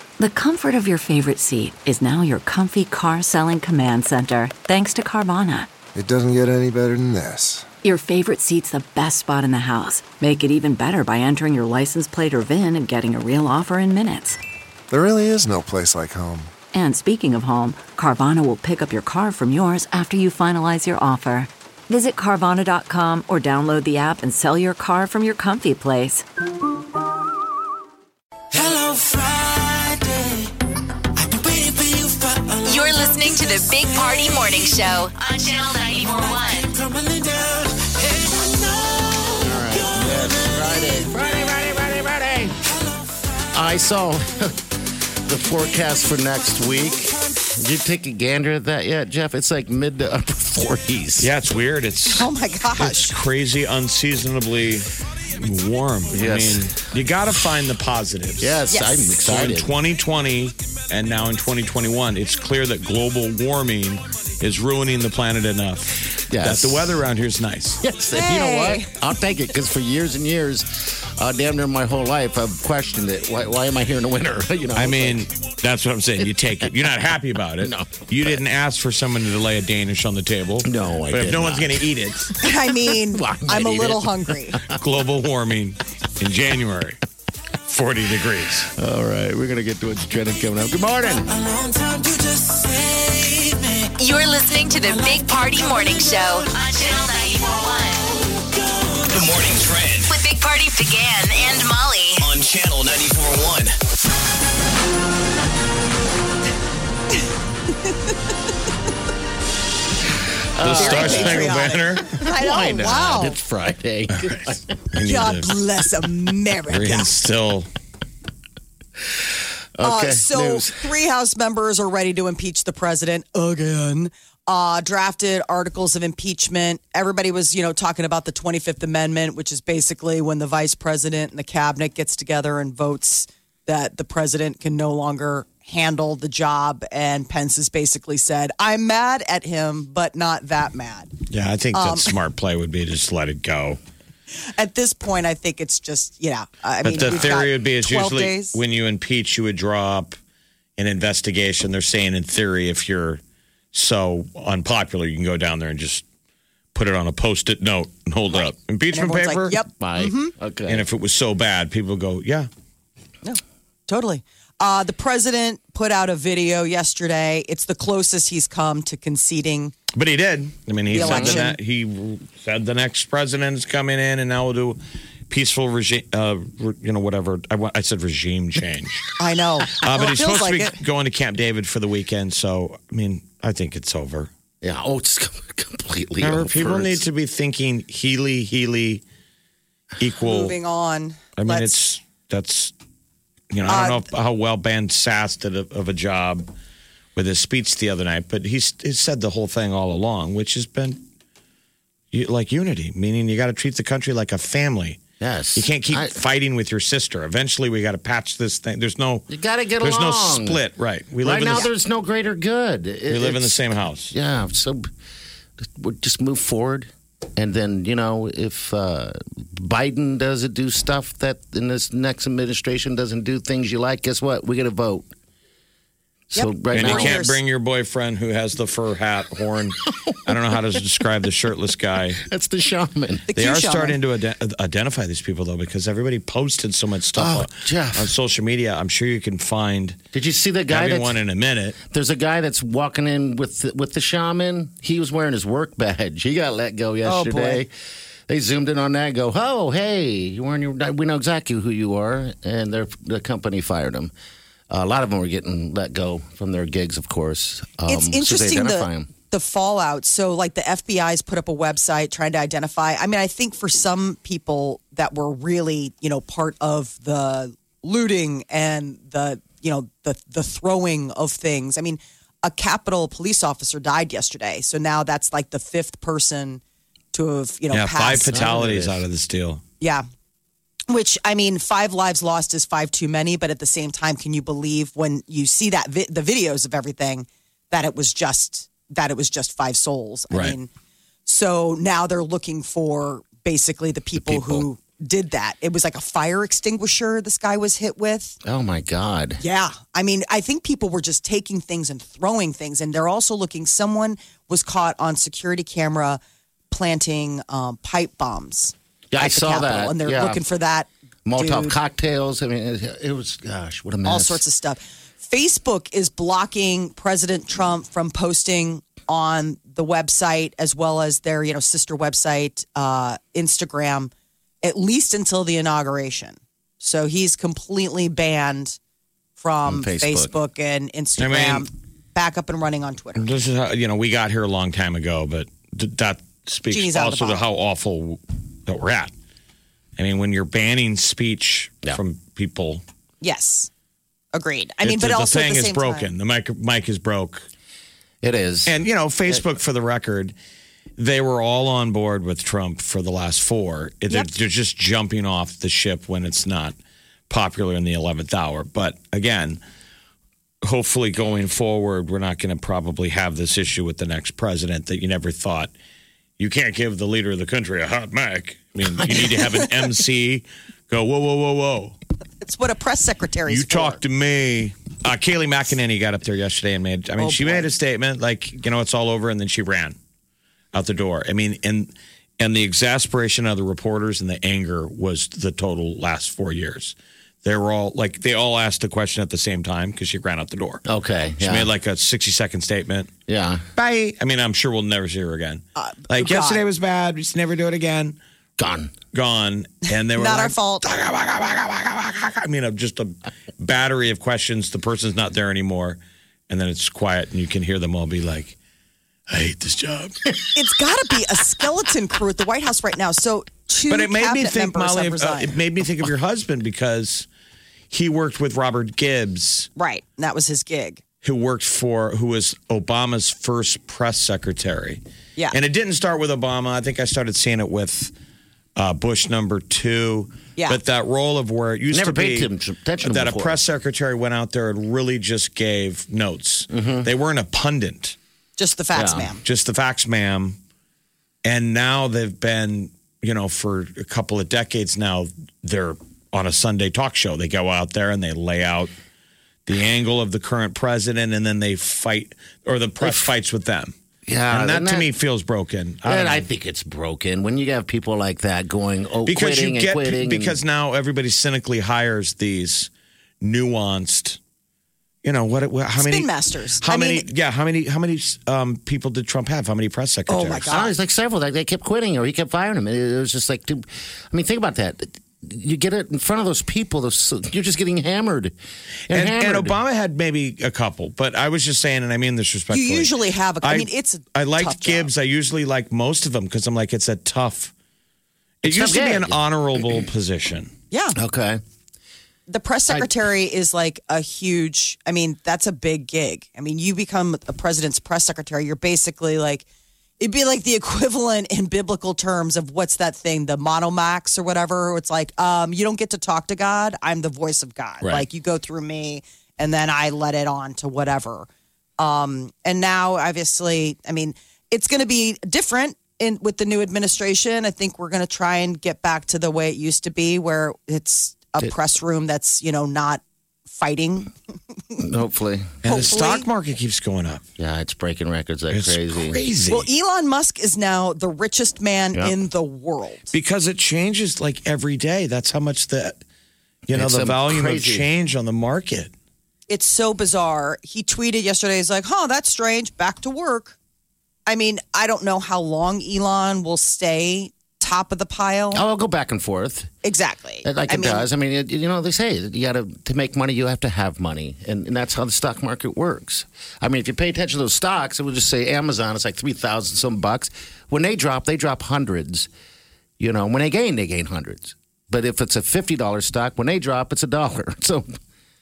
the comfort of your favorite seat is now your comfy car selling command center, thanks to Carvana. It doesn't get any better than this. Your favorite seat's the best spot in the house. Make it even better by entering your license plate or VIN and getting a real offer in minutes. There really is no place like home. And speaking of home, Carvana will pick up your car from yours after you finalize your offer. Visit Carvana.com or download the app and sell your car from your comfy place. Hello Friday. I've been waiting for you for a long You're listening to the Big Party Morning Show on Channel 941. Crumbling down. Hey, I know you're Friday, Friday, Friday, Friday, Friday. I saw the forecast for next week. Did you take a gander at that yet, Jeff? It's like mid to upper 40s. Yeah, it's weird. It's Oh my gosh. it's crazy, unseasonably warm. Yes. I mean, you got to find the positives. Yes, Yes. I'm So in excited. 2020 and now in 2021, it's clear that global warming is ruining the planet enough Yes. that the weather around here is nice. Yes, and you know Hey. what? I'll take it because for years and years, uh, damn near my whole life, I've questioned it. Why, why am I here in the winter? you know, I it's mean, like, that's what I'm saying. You take it. You're not happy about it. No. You didn't ask for someone to lay a Danish on the table. No, I But if did no not. one's going to eat it, I mean, Well, I might I'm a eat little it. hungry. global warming in January, 40 degrees. all right, we're gonna get to what's trending coming up. Good morning. a long time. You just saved me. You're listening to the Big Party Morning Show on Channel 941 The morning trend with Big Party began and Molly. on channel 941. the Star Spangled Banner. patriotic. I know. Why not? wow. It's Friday. We need God to bless America. reinstill. okay, Uh, so news. three House members are ready to impeach the president again. Uh, drafted articles of impeachment. Everybody was, you know, talking about the 25th Amendment, which is basically when the vice president and the cabinet gets together and votes that the president can no longer handle the job. And Pence has basically said, I'm mad at him, but not that mad. Yeah, I think um, that smart play would be to just let it go. At this point, I think it's just, you know, I But mean, the we've theory got would be it's 12 usually days. when you impeach, you would draw up an investigation. They're saying in theory, if you're so unpopular, you can go down there and just put it on a post-it note and hold it up. Impeachment Everyone's paper. like, yep, Mm-hmm. Bye. Okay. And if it was so bad, people would go, yeah, Totally. Uh, the president put out a video yesterday. It's the closest he's come to conceding. But he did. I mean, he The said the election. ne- he said the next president is coming in, and now we'll do peaceful regime. Uh, re- you know, whatever. I, wa- I said regime change. I know. Uh, Well, but it he's feels supposed like to be it. going to Camp David for the weekend. So, I mean, I think it's over. yeah. Oh, it's completely. Remember, over. people need It's- to be thinking Healy Healy equal. Moving on. I mean, Let's- it's that's you know I Uh, don't know how well Ben Sass did of, of a job with his speech the other night, but he's he said the whole thing all along, which has been you, like unity, meaning you got to treat the country like a family. Yes. You can't keep I- fighting with your sister. Eventually, we got to patch this thing. There's no You gotta get there's along. no split, right? We live Right in now, the, there's no greater good. It- we live in it's- the same house. Yeah. So we'll just move forward. And then, you know, if uh, Biden doesn't do stuff that in this next administration doesn't do things you like, guess what? We're going to vote. So Yep. right And you now, can't bring your boyfriend who has the fur hat, horn. I don't know how to describe the shirtless guy. that's the shaman. the They Q are shaman. starting to ide- uh, identify these people though, because everybody posted so much Oh, stuff Jeff. on, on social media. I'm sure you can find Did you see the guy everyone that's, in a minute. there's a guy that's walking in with the, with the shaman. He was wearing his work badge. He got let Oh, go yesterday. they zoomed in on that and go, "Oh, hey, you wearing your we know exactly who you are." And their the company fired him. a lot of them were getting let go from their gigs, of course. Um, It's interesting So they identify the, him. the fallout. So, like the FBI's put up a website trying to identify. I mean, I think for some people that were really, you know, part of the looting and the, you know, the the throwing of things. I mean, a Capitol police officer died yesterday, so now that's like the fifth person to have, you know, Yeah, five passed. Oh, fatalities out of this deal. Yeah. Which I mean, five lives lost is five too many. But at the same time, can you believe when you see that vi- the videos of everything that it was just that it was just five souls? I Right. mean, so now they're looking for basically the people, who did that. It was like a fire extinguisher this guy was hit with. Oh my God. Yeah. I mean, I think people were just taking things and throwing things. And they're also looking, someone was caught on security camera planting um, pipe bombs. Yeah, I at the saw Capitol, that. And they're Yeah. looking for that. Molotov dude. cocktails. I mean, it, it was, gosh, what a mess. all sorts of stuff. Facebook is blocking President Trump from posting on the website as well as their you know sister website, uh, Instagram, at least until the inauguration. So he's completely banned from On Facebook. Facebook. and Instagram. I mean- back up and running on Twitter. This is how, you know, we got here a long time ago, but th- that speaks Genie's out of the also to how bottle. awful that we're at. I mean, when you're banning speech Yeah. from people, Yes, agreed. I mean, it- but the, also the at thing the is same broken. time- The mic, mic is broke. It is. And, you know, Facebook, for the record, they were all on board with Trump for the last four. It- They're, Yep. they're just jumping off the ship when it's not popular in the 11th hour. But again, hopefully going forward, we're not going to probably have this issue with the next president that you never thought. You can't give the leader of the country a hot mic. I mean, you need to have an MC go, whoa, whoa, whoa, whoa. It's what a press secretary. You talk to me. Uh, Kaylee McEnany got up there yesterday and made. I mean, Oh, she boy. made a statement like, you know, it's all over, and then she ran out the door. I mean, and and the exasperation of the reporters and the anger was the total last four years. They were all like, they all asked the question at the same time because she ran out the door. okay. She yeah. made like a sixty second statement. yeah. Bye. I mean, I'm sure we'll never see her again. Uh, like yesterday was bad. We should never do it again. Gone. Gone. And they were Not our like, fault. I mean, of just a battery of questions. The person's not there anymore, and then it's quiet, and you can hear them all be like, "I hate this job." It's got to be a skeleton crew at the White House right now. So two but it made me cabinet think, members Molly. have of- uh, resigned. it made me think of your husband because he worked with Robert Gibbs, Right. And That was his gig. who worked for who was Obama's first press secretary. Yeah. and it didn't start with Obama. I think I started seeing it with uh, Bush number two. Yeah. but that role of where it used Never to be paid him attention that before. a press secretary went out there and really just gave notes. Mm-hmm. They weren't a pundit, Just the facts, Yeah. ma'am. just the facts, ma'am. And now they've been, you know, for a couple of decades now, they're on a Sunday talk show. They go out there and they lay out the angle of the current president, and then they fight, or the press fights with them. Yeah. and that, and to me feels broken. I don't And know. I think it's broken when you have people like that going, oh, because quitting you get and quitting. because now everybody cynically hires these nuanced you know what, what how many Spin masters. how I many mean- yeah how many how many um, people did trump have how many press secretaries Oh my I don't know, it's like several. Like they kept quitting, or he kept firing him. It, it was just like, dude, I mean, think about that. You get it in front of those people. Those, you're just getting hammered. You're and, and hammered. Obama had maybe a couple, but I was just saying, and I mean this You respectfully. usually have. A, I mean, it's. a I liked tough job. Gibbs. I usually like most of them because I'm like it's a tough. It It's used to tough be gig. an honorable position. Yeah, Okay. the press secretary is like a huge. I mean, that's a big gig. I mean, you become the president's press secretary. You're basically like. It'd be like the equivalent in biblical terms of what's that thing, the monomax or whatever. It's like, um, you don't get to talk to God. I'm the voice of God. Right. Like you go through me and then I let it on to whatever. Um, and now, obviously, I mean, it's going to be different in with the new administration. I think we're going to try and get back to the way it used to be, where it's a press room that's you know not fighting. Hopefully. And the Hopefully. stock market keeps going up. Yeah, it's breaking records like It's crazy. crazy. Well, Elon Musk is now the richest man Yeah. in the world. because it changes like every day. That's how much the you know It's the a volume crazy- of change on the market. It's so bizarre. He tweeted yesterday, he's like, huh, that's strange. Back to work. I mean, I don't know how long Elon will stay top of the pile. Oh, I'll go back and forth. Exactly. Like it I mean, does. I mean, it, you know, they say that you got to to make money, you have to have money, and, and that's how the stock market works. I mean, if you pay attention to those stocks, it would just say Amazon. It's like three thousand some bucks. When they drop, they drop hundreds. You know, when they gain, they gain hundreds. But if it's a fifty dollar stock, when they drop, it's a dollar. So,